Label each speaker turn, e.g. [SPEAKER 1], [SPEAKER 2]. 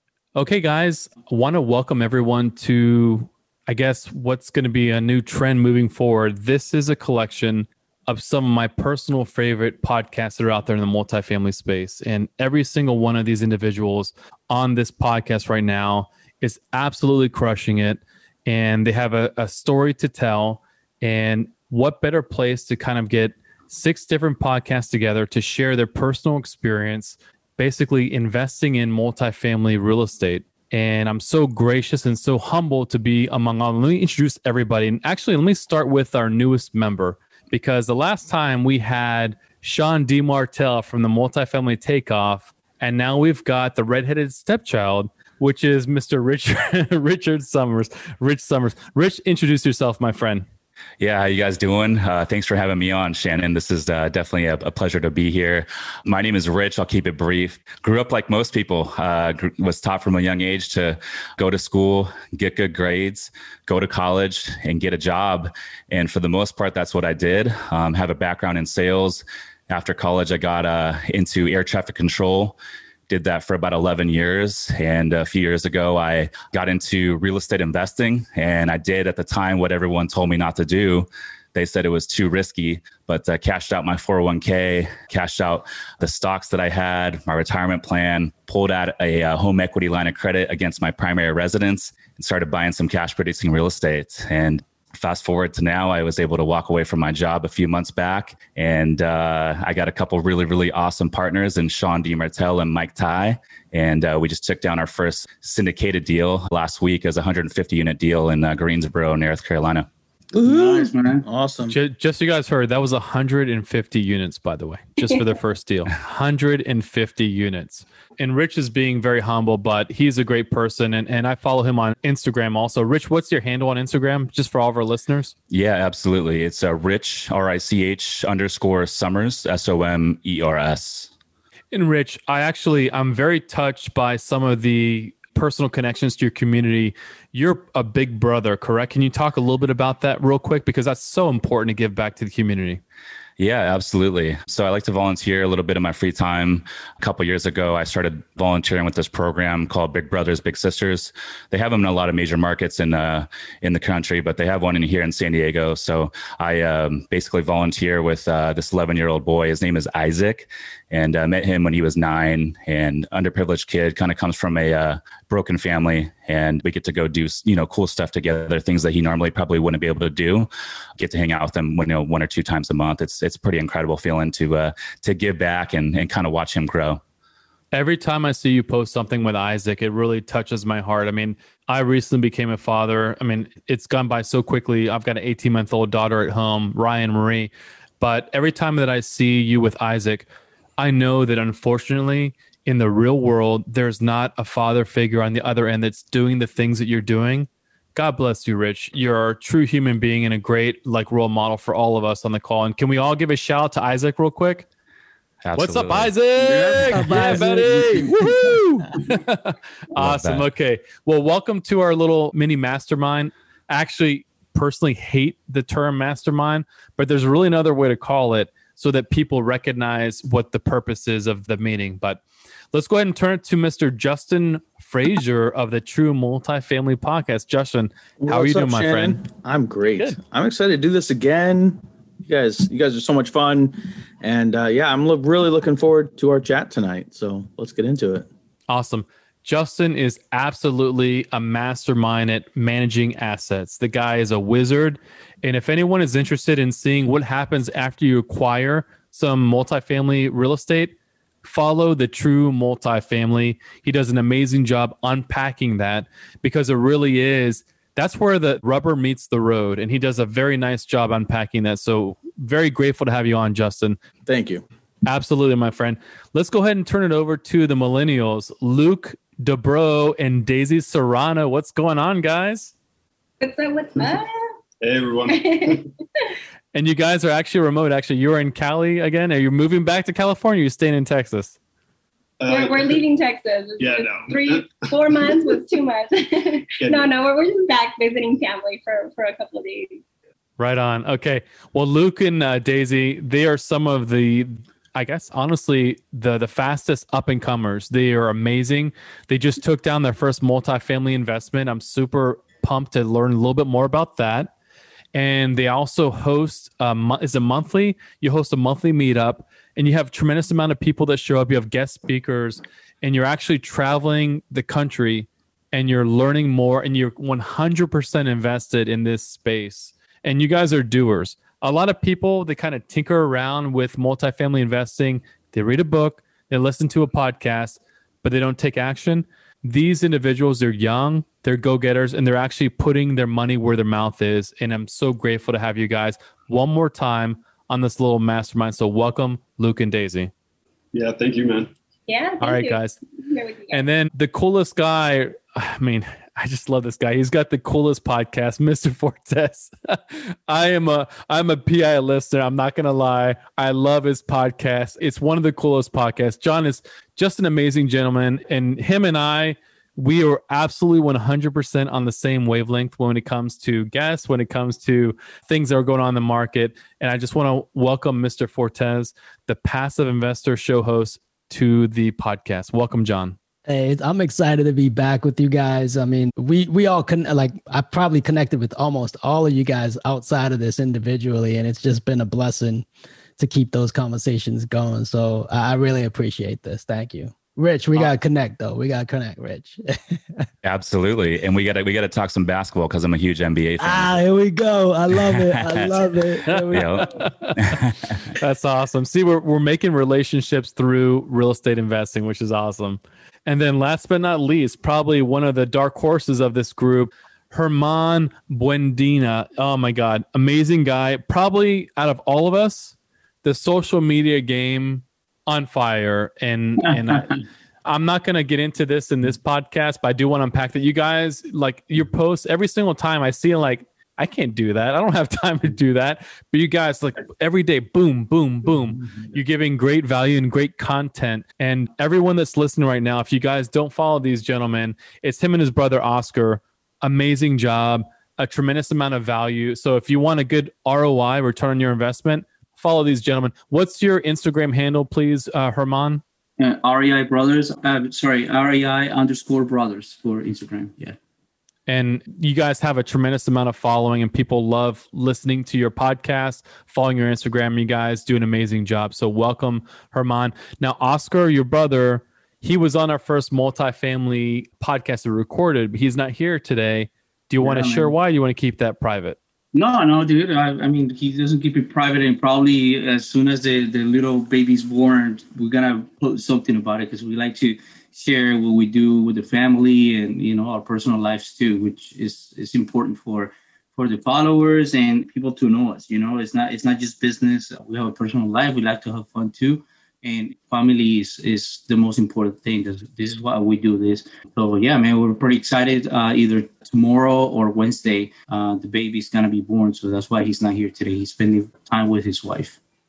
[SPEAKER 1] Okay, guys, I want to welcome everyone to, I guess, what's going to be a new trend moving forward. This is a collection of some of my personal favorite podcasts that are out there in the multifamily space. And every single one of these individuals on this podcast right now is absolutely crushing it. And they have a, a story to tell. And what better place to kind of get six different podcasts together to share their personal experience, basically investing in multifamily real estate. And I'm so gracious and so humble to be among all. Let me introduce everybody. And actually, let me start with our newest member because the last time we had Sean D. Martell from the multifamily takeoff, and now we've got the redheaded stepchild, which is Mr. Richard Richard Somers. Rich Somers. Rich, introduce yourself, my friend.
[SPEAKER 2] Yeah, how you guys doing? Uh, thanks for having me on, Shannon. This is uh, definitely a, a, pleasure to be here. My name is Rich. I'll keep it brief. Grew up like most people. Uh, was taught from a young age to go to school, get good grades, go to college, and get a job. And for the most part, that's what I did. Um, have a background in sales. After college, I got uh, into air traffic control did that for about 11 years. And a few years ago, I got into real estate investing. And I did at the time what everyone told me not to do. They said it was too risky, but uh, cashed out my 401k, cashed out the stocks that I had, my retirement plan, pulled out a, a uh, home equity line of credit against my primary residence, and started buying some cash producing real estate. And fast forward to now, I was able to walk away from my job a few months back, and uh, I got a couple really, really awesome partners in Sean D. Martell and Mike Ty. And uh, we just took down our first syndicated deal last week as a 150 unit deal in uh, Greensboro, North Carolina.
[SPEAKER 3] Nice, man. Awesome.
[SPEAKER 1] Just, just, so you guys heard, that was 150 units, by the way, just for the first deal. 150 units. And Rich is being very humble, but he's a great person. And, and I follow him on Instagram also. Rich, what's your handle on Instagram, just for all of our listeners?
[SPEAKER 2] Yeah, absolutely. It's uh, Rich, R I C H underscore Somers, S O M E R S.
[SPEAKER 1] And Rich, I actually, I'm very touched by some of the personal connections to your community. You're a big brother, correct? Can you talk a little bit about that real quick? Because that's so important to give back to the community.
[SPEAKER 2] Yeah, absolutely. So I like to volunteer a little bit in my free time. A couple years ago, I started volunteering with this program called Big Brothers Big Sisters. They have them in a lot of major markets in uh, in the country, but they have one in here in San Diego. So I um, basically volunteer with uh, this 11 year old boy. His name is Isaac, and I met him when he was nine. And underprivileged kid, kind of comes from a uh, broken family, and we get to go do you know cool stuff together, things that he normally probably wouldn't be able to do. Get to hang out with him, you know, one or two times a month. It's it's pretty incredible feeling to uh, to give back and and kind of watch him grow.
[SPEAKER 1] Every time I see you post something with Isaac, it really touches my heart. I mean, I recently became a father. I mean, it's gone by so quickly. I've got an 18 month old daughter at home, Ryan Marie. But every time that I see you with Isaac, I know that unfortunately, in the real world, there's not a father figure on the other end that's doing the things that you're doing God bless you, Rich. You're a true human being and a great like role model for all of us on the call. And can we all give a shout out to Isaac real quick?
[SPEAKER 2] Absolutely.
[SPEAKER 1] What's up, Isaac? Yeah, yeah buddy. Woohoo! awesome. Okay. Well, welcome to our little mini mastermind. Actually, personally hate the term mastermind, but there's really another way to call it so that people recognize what the purpose is of the meeting. But let's go ahead and turn it to Mr. Justin Frazier of the True Multifamily Podcast. Justin,
[SPEAKER 3] What's
[SPEAKER 1] how are you
[SPEAKER 3] up,
[SPEAKER 1] doing, my
[SPEAKER 3] Shannon?
[SPEAKER 1] friend?
[SPEAKER 3] I'm great. Good. I'm excited to do this again. You guys, you guys are so much fun, and uh, yeah, I'm lo- really looking forward to our chat tonight. So let's get into it.
[SPEAKER 1] Awesome. Justin is absolutely a mastermind at managing assets. The guy is a wizard. And if anyone is interested in seeing what happens after you acquire some multifamily real estate, follow the true multifamily. He does an amazing job unpacking that because it really is that's where the rubber meets the road. And he does a very nice job unpacking that. So very grateful to have you on justin.
[SPEAKER 3] Thank you.
[SPEAKER 1] Absolutely my friend. Let's go ahead and turn it over to the millennials luke debro and daisy serrano. What's going on guys?
[SPEAKER 4] What's up what's up?
[SPEAKER 5] Hey everyone
[SPEAKER 1] And you guys are actually remote. Actually, you're in Cali again. Are you moving back to California? Or are you staying in Texas?
[SPEAKER 4] Uh, we're, we're leaving Texas.
[SPEAKER 5] Yeah, no.
[SPEAKER 4] Three, four months was too much. no, no, we're, we're just back visiting family for, for a couple of days.
[SPEAKER 1] Right on. Okay. Well, Luke and uh, Daisy, they are some of the, I guess, honestly, the the fastest up and comers. They are amazing. They just took down their first multifamily investment. I'm super pumped to learn a little bit more about that. And they also host a, is a monthly. You host a monthly meetup and you have tremendous amount of people that show up. You have guest speakers, and you're actually traveling the country, and you're learning more, and you're 100% invested in this space. And you guys are doers. A lot of people they kind of tinker around with multifamily investing. They read a book, they listen to a podcast, but they don't take action. These individuals, they're young, they're go getters, and they're actually putting their money where their mouth is. And I'm so grateful to have you guys one more time on this little mastermind. So welcome, Luke and Daisy.
[SPEAKER 5] Yeah, thank you, man.
[SPEAKER 4] Yeah.
[SPEAKER 1] All right,
[SPEAKER 4] you.
[SPEAKER 1] guys. And then the coolest guy, I mean, I just love this guy. He's got the coolest podcast, Mr. Fortes. I am a I'm a PI listener. I'm not gonna lie. I love his podcast. It's one of the coolest podcasts. John is just an amazing gentleman, and him and I we are absolutely 100% on the same wavelength when it comes to guests, when it comes to things that are going on in the market. And I just want to welcome Mr. Fortes, the passive investor show host, to the podcast. Welcome, John.
[SPEAKER 6] Hey, I'm excited to be back with you guys. I mean, we we all con- like I probably connected with almost all of you guys outside of this individually, and it's just been a blessing to keep those conversations going. So I really appreciate this. Thank you. Rich, we gotta connect though. We gotta connect, Rich.
[SPEAKER 2] Absolutely, and we gotta we gotta talk some basketball because I'm a huge NBA fan.
[SPEAKER 6] Ah, here we go. I love it. I love it.
[SPEAKER 1] That's awesome. See, we're we're making relationships through real estate investing, which is awesome. And then last but not least, probably one of the dark horses of this group, Herman Buendia. Oh my God, amazing guy. Probably out of all of us, the social media game on fire and and I, I'm not going to get into this in this podcast, but I do want to unpack that. You guys, like your posts every single time I see, like, I can't do that. I don't have time to do that. But you guys, like every day, boom, boom, boom. You're giving great value and great content. And everyone that's listening right now, if you guys don't follow these gentlemen, it's him and his brother Oscar. Amazing job, a tremendous amount of value. So if you want a good ROI, return on your investment, follow these gentlemen. What's your Instagram handle, please, uh, Herman?
[SPEAKER 7] Uh, REI Brothers. Uh, sorry, REI underscore Brothers for Instagram. Yeah.
[SPEAKER 1] And you guys have a tremendous amount of following, and people love listening to your podcast, following your Instagram. You guys do an amazing job. So, welcome, Herman. Now, Oscar, your brother, he was on our first multifamily podcast that we recorded, but he's not here today. Do you yeah, want to share why? do you want to keep that private?
[SPEAKER 7] No, no, dude. I, I, mean, he doesn't keep it private, and probably as soon as the, the little baby's born, we're gonna put something about it because we like to share what we do with the family and you know our personal lives too, which is is important for for the followers and people to know us. You know, it's not it's not just business. We have a personal life. We like to have fun too and family is, is the most important thing. This, this is why we do this. So yeah, man, we're pretty excited. Uh, either tomorrow or Wednesday, uh, the baby's gonna be born. So that's why he's not here today. He's spending time with his wife.